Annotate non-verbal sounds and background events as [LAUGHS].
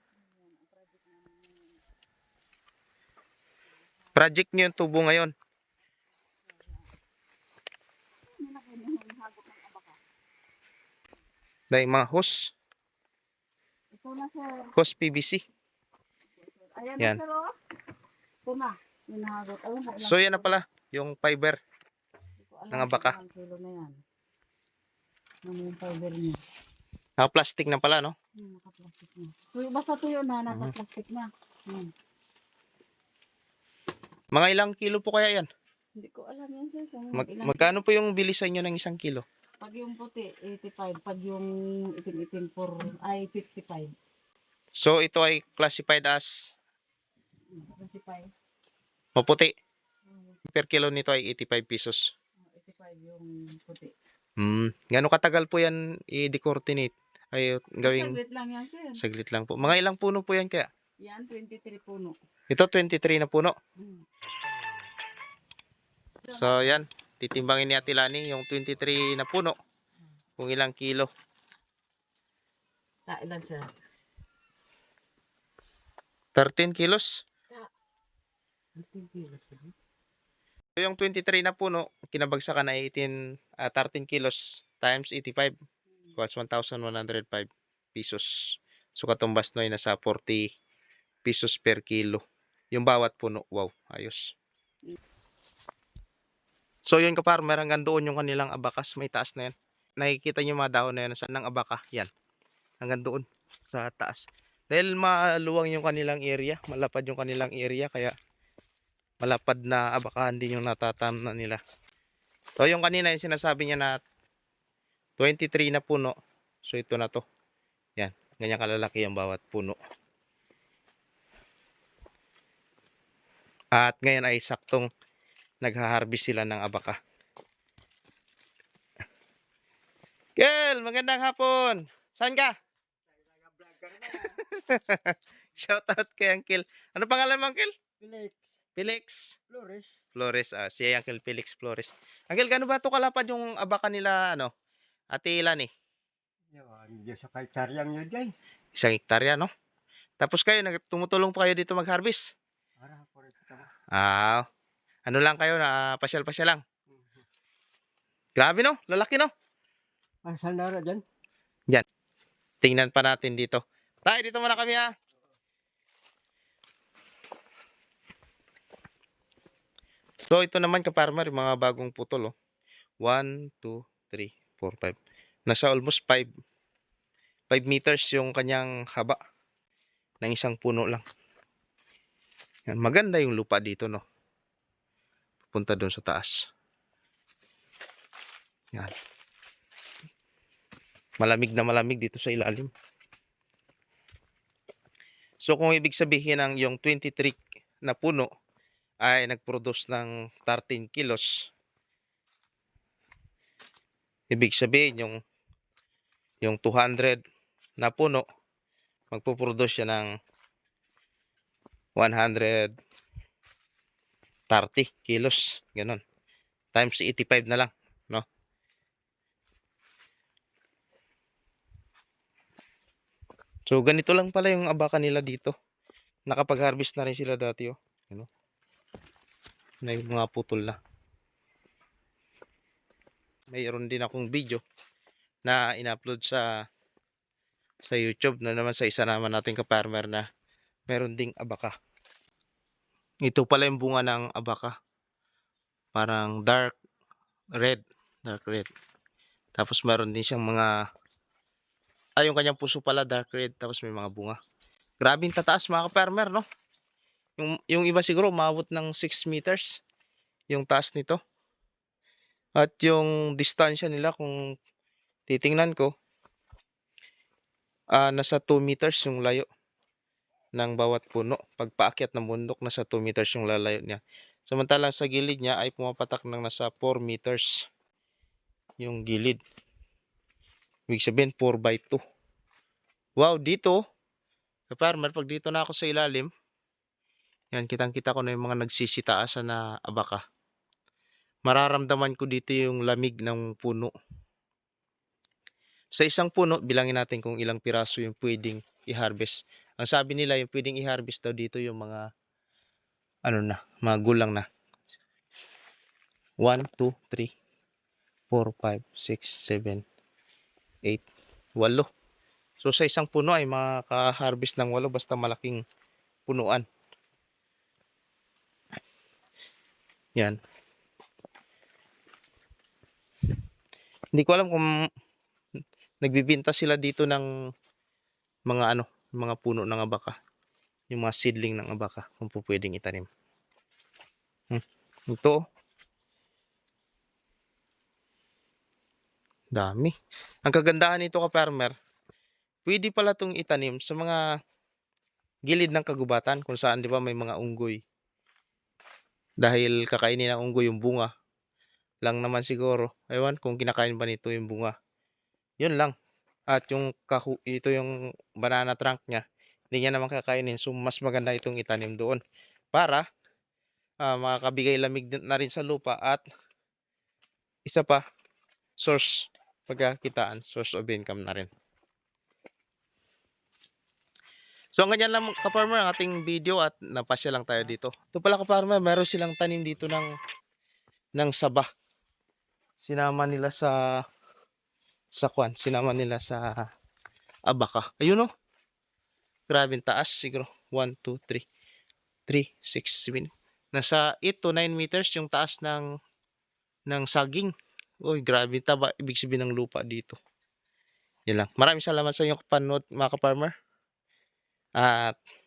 Project nyo yung tubo ngayon. Dahil mga hose, Ito na sir. hose PVC. Ayan Yan. sir oh. Ito na. So yan na pala, yung fiber. Ng abaka. Ilang kilo na yan. Ano yung fiber niya? Naka-plastic na pala, no? Hmm, naka-plastic na. Tuyo, basta tuyo na, Mhm. naka-plastic na. Hmm. Mga ilang kilo po kaya yan? Hindi ko alam yan sir. Kung Mag- ilang- magkano po yung bili sa inyo ng isang kilo? pag yung puti, 85. Pag yung itim-itim for, ay 55. So ito ay classified as Kasi 5. maputi. Hmm, Per kilo nito ay 85 pesos. 85 yung puti. Hmm. Gano'ng katagal po yan i-decortinate? Ay gawing Saglit lang yan sir. saglit lang po. Mga ilang puno po yan kaya? Yan, 23 puno. Ito 23 na puno. Hmm. So yan, titimbangin ni Ate Lani yung 23 na puno. Kung ilang kilo. Kailan sir? 13 kilos. 18 kilos. So, yung 23 na puno, kinabagsakan ay 18, ah, 13 kilos times 85. That's 1,105 pesos. So katumbas no ay nasa 40 pesos per kilo. Yung bawat puno. Wow, ayos. So yun ka-farmer, hanggang doon yung kanilang abakas. May taas na yan. Nakikita nyo mga dahon na yan sa ng abaka. Yan. Hanggang doon sa taas. Dahil maluwang yung kanilang area, malapad yung kanilang area, kaya malapad na abakahan din yung natatam na nila. So yung kanina yung sinasabi niya na 23 na puno. So ito na to. Yan. Ganyan kalalaki yung bawat puno. At ngayon ay saktong nagha-harvest sila ng abaka. Kel, magandang hapon. Saan ka? [LAUGHS] Shout out kay Uncle. Ano pangalan mo, Uncle? Felix Felix. Flores. Flores, ah, si Uncle Felix Flores. Uncle, gano ba to kalapad yung abaka nila, ano? Ate Ilan eh. Yan, sa kaitaryang nyo dyan. Isang hektarya, no? Tapos kayo, tumutulong pa kayo dito mag-harvest? Ah, ano lang kayo na pasyal-pasyal lang. Grabe no, lalaki no. Ang sandara dyan. Tingnan pa natin dito. Tay, dito muna kami ha. So ito naman ka-farmer, mga bagong putol oh. 1, 2, 3, 4, 5. Nasa almost 5 5 meters yung kanyang haba ng isang puno lang. Yan, maganda yung lupa dito, no? Punta doon sa taas. Yan. Malamig na malamig dito sa ilalim. So kung ibig sabihin ng yung 23 na puno ay nag-produce ng 13 kilos, ibig sabihin yung yung 200 na puno magpo-produce siya ng 130 kilos, ganun. Times 85 na lang, no? So ganito lang pala yung abaka nila dito. Nakapag-harvest na rin sila dati, oh. Ano? Na yung mga putol na. Mayroon din akong video na in-upload sa sa YouTube na naman sa isa naman nating ka-farmer na meron ding abaka. Ito pala yung bunga ng abaka. Parang dark red. Dark red. Tapos meron din siyang mga ay yung kanyang puso pala dark red tapos may mga bunga. Grabing tataas mga ka-farmer no. Yung, yung iba siguro umabot ng 6 meters yung taas nito. At yung distansya nila kung titingnan ko ah nasa 2 meters yung layo ng bawat puno. Pag paakyat ng bundok, nasa 2 meters yung lalayo niya. Samantalang sa gilid niya ay pumapatak ng nasa 4 meters yung gilid. Ibig sabihin 4 by 2. Wow, dito, sa farmer, pag dito na ako sa ilalim, yan, kitang-kita ko na yung mga nagsisitaasan na abaka. Mararamdaman ko dito yung lamig ng puno. Sa isang puno, bilangin natin kung ilang piraso yung pwedeng i-harvest. Ang sabi nila, yung pwedeng i-harvest daw dito yung mga, ano na, mga gulang na. 1, 2, 3, 4, 5, 6, 7, 8, 8. So sa isang puno ay makaka-harvest ng 8 basta malaking punuan. Yan. Hindi ko alam kung nagbibinta sila dito ng mga ano, mga puno ng abaka. Yung mga seedling ng abaka kung po pwedeng itanim. Hmm. Ito. oh. Dami. Ang kagandahan nito ka farmer, pwede pala itong itanim sa mga gilid ng kagubatan kung saan 'di ba may mga unggoy. Dahil kakainin ng unggoy yung bunga lang naman siguro. Ewan kung kinakain ba nito yung bunga. Yun lang. At yung kahu ito yung banana trunk niya, hindi niya naman kakainin. So mas maganda itong itanim doon para ah, makakabigay lamig na rin sa lupa at isa pa source pagkakitaan, source of income na rin. So ang ganyan lang ka-farmer ang ating video at napasya lang tayo dito. Ito pala ka-farmer, meron silang tanim dito ng ng saba. Sinama nila sa sa kwan, sinama nila sa abaka. Ayun oh. Grabe taas siguro. 1 2 3 3 6 7. Nasa 8 to 9 meters yung taas ng ng saging. Uy, grabe taba ibig sabihin ng lupa dito. Yan lang. Maraming salamat sa inyong panood mga ka-farmer. At